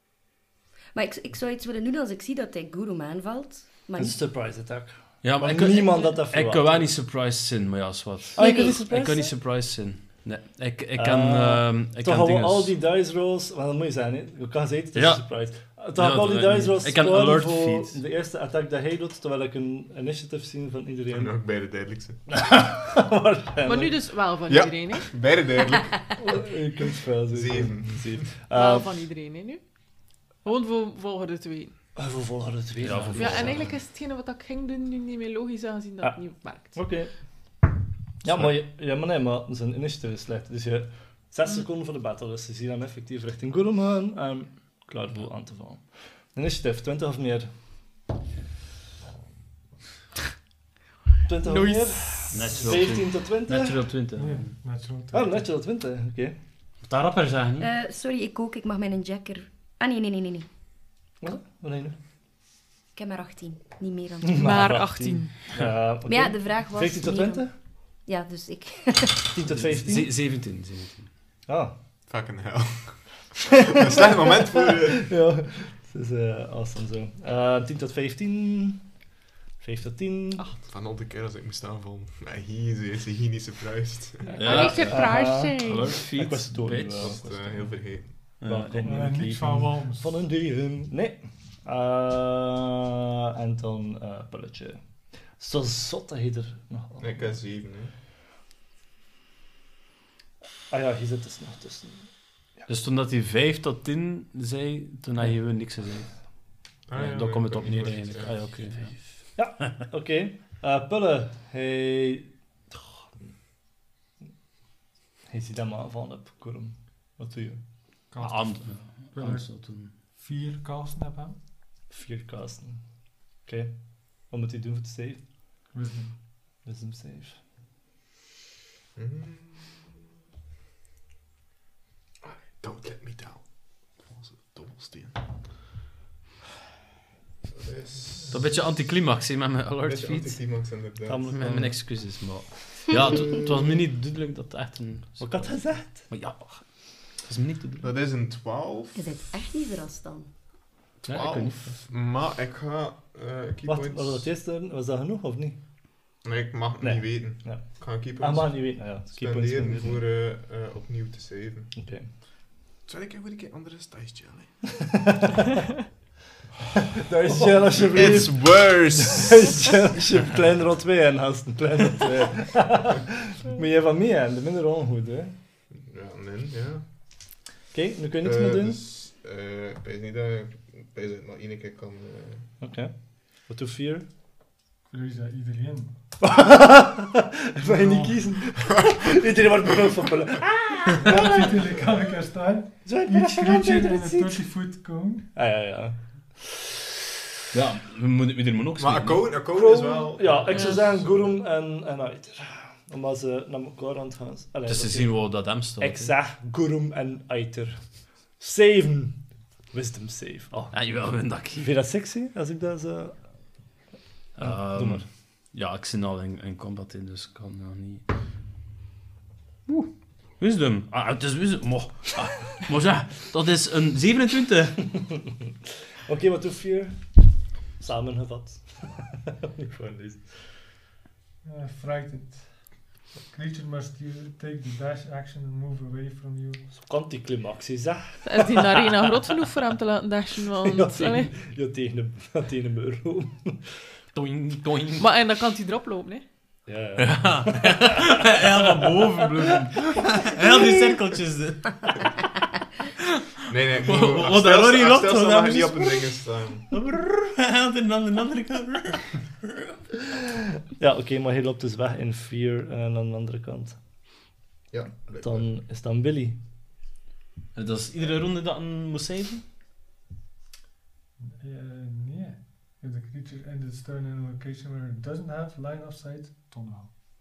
Maar ik, ik zou iets willen doen als ik zie dat hij Guru aanvalt. Maar Een Dus- niet. surprise attack. Ja, Maar maar ik kan, niemand ik, dat dat Ik verwacht, kan wel hè. niet surprised zijn, maar ja, is wat. Oh, je nee, kunt niet surprise Ik kan niet zijn? surprised zijn. Nee, ik, ik Ah, kan... ehm ik Toch kan gaan we dingen... al die dice rolls, want dat moet je zijn, hè? je kan ze eten, het is Ja. een surprise. Toch Ja, gaan we dat al die weet ik dice niet. rolls Ik kan scoren alert voor feed. de eerste attack dat hij doet, terwijl ik een initiative zie van En iedereen. eh, ook bij de duidelijkste. Waarschijnlijk. Oh, Maar nu dus wel van Ja. iedereen, hè? Bij de duidelijk. Je kunt het wel zeggen. Zeven. Zeven. Wel Eh, van iedereen, hè, nu? Gewoon voor volgende twee. eh, we volgen het weer. Ja, we Ja, volgen. en eigenlijk is hetgene wat ik ging doen nu niet meer logisch aangezien dat Ja. het niet werkt. Oké. Ja, maar, je- ja, maar nee, maar zijn initiative is slecht. Dus je 6 seconden voor de battle, dus je ziet hem effectief richting Gurum gaan en klaar voor aan te vallen. Initiative, 20 of meer. 20 of meer? Natural 20. 17 tot 20? Natural 20. Nee, natural Oh, 20. natural 20, oké. Moet dat rapper zijn, niet? Eh, sorry, ik ook. Ik mag mijn jacker. Ah, nee, nee, nee, nee. nee. Wat? Wat heb je nu? Ik heb maar 18. Niet meer dan. Maar 18. 18. Ja, Maar ja, de vraag was... 15 tot meer dan- 20? Ja, dus ik... 10 tot 15? Ze- 17, 17. Ah, Fucking hell. Een slecht moment voor... eh, ja. Dus eh awesome zo. Eh 10 tot 15. 5 tot 10. Van al de keer als ik moest aanvallen. Maar hier ze is ze hier niet surprised. Ja. Ik surprised Aha. zijn. Alert feed, Ik was het door, bitch. wel. Dat is eh, heel vergeten. Ja, Welkom. ik- Maar ik- Eh, niks van Walms. Van een dieren. Nee. Eh, en dan eh pulletje. Zo zot dat hij er nog al- Ik heb 7, hè. Ah ja, hier zit dus nog tussen. Dus toen dat hij 5 tot 10 zei, toen had je weer niks gezegd. Ah, ja, dan maar komt ik het op heb niet neer gehoord, eigenlijk. ja. Ah, ja, oké. ja. Oké. Eh, Pulle. Hij... Toch. Hij ziet hem aanvallen op Kurum. Wat doe je? Kast. Am- Ik wil er vier kasten op hem. Vier kasten. Oké. Wat moet hij doen voor de save? Wisdom. Wisdom save. Mm. Don't let me down. Onze dobbelsteen. Dat is... Dat is een beetje anticlimax, hè, met mijn alert Beetje feed. anticlimax, inderdaad. Tamelijk. Mijn, mijn excuses, maar... Ja, het, het was me niet duidelijk dat het echt een... Wat ik had gezegd? Maar ja, het is me niet duidelijk. Dat is een 12. Je bent echt niet verrast dan. Ja, ik weet niet. 12. Maar ik ga... eh key Wacht, points... was dat eerste? Was dat genoeg of niet? Nee, ik mag het Nee. niet weten. Ja. Ik ga key Ah, points maar niet weten. Nou ja, keep points spenderen spenderen. voor eh, eh, opnieuw te saven. Oké. Zal ik even een keer andere styles challenge? Daar is Jelle alsjeblieft. It's worse! Daar is Jelle alsjeblieft. Klein rot 2 en haast een klein rot 2. Moet je van mij aan, de minder ongoed hè. Oké, ja, nee, ja. nu kun je niks Eh, meer doen. Dus, eh, ik weet niet dat ik... Ik weet dat ik maar één keer kan... eh, Wat doe 4? Voor is dat iedereen. Mag je niet kiezen? Iedereen wordt bedoeld van pullen. Natuurlijk kan ik er staan. Zo, Each creature in a Ah 30 foot cone. ja, ja. Ja, we moeten- iedereen moet ook spelen. Maar account, account is Chrome, wel... ja, ik zou Ja. zeggen Gurum en, en Aiter. Omdat ze naar elkaar aan het gaan. Allee, Dus ze oké. zien wel dat hem staat. Ik zeg Gurum en Aiter. Saven. Wisdom save. Oh. Ja, jawel, win dat. Vind je dat sexy? Als ik dat zo... Ehm, doe maar. Ja, ik zit al in, in combat in, dus ik kan nog niet. Oeh. Wisdom. Ah, het is wisdom. Mo. Ah, maar zeg, dat is een 27. Oké, wat doe je? Samengevat. Niet voorlezen. Uh, frightened. Creature must you take the dash action and move away from you. Zo kan die climax, zeg. Is die arena groot genoeg voor hem te laten dashen? Want, Ja, tegen, allee. ja, tegen, een, ja, tegen een bureau. Toing, toing. Maar en dan kan hij erop lopen, hè? Ja, ja. Heel van boven, bloemen. Heel die cirkeltjes. Nee, nee. ik Wat- moet- wat- Axel- wat daar hoor je Axel op, hoor, zal nog dat niet is- op een ding staan. en aan de andere kant. Ja, oké, maar hij loopt dus weg in fear en aan de andere kant. Ja. Dan is dan Billy. En dat is iedere ronde dat een moest zeven? Eh, nee. If the creature in the stone in a location where it doesn't have line of sight, tonal.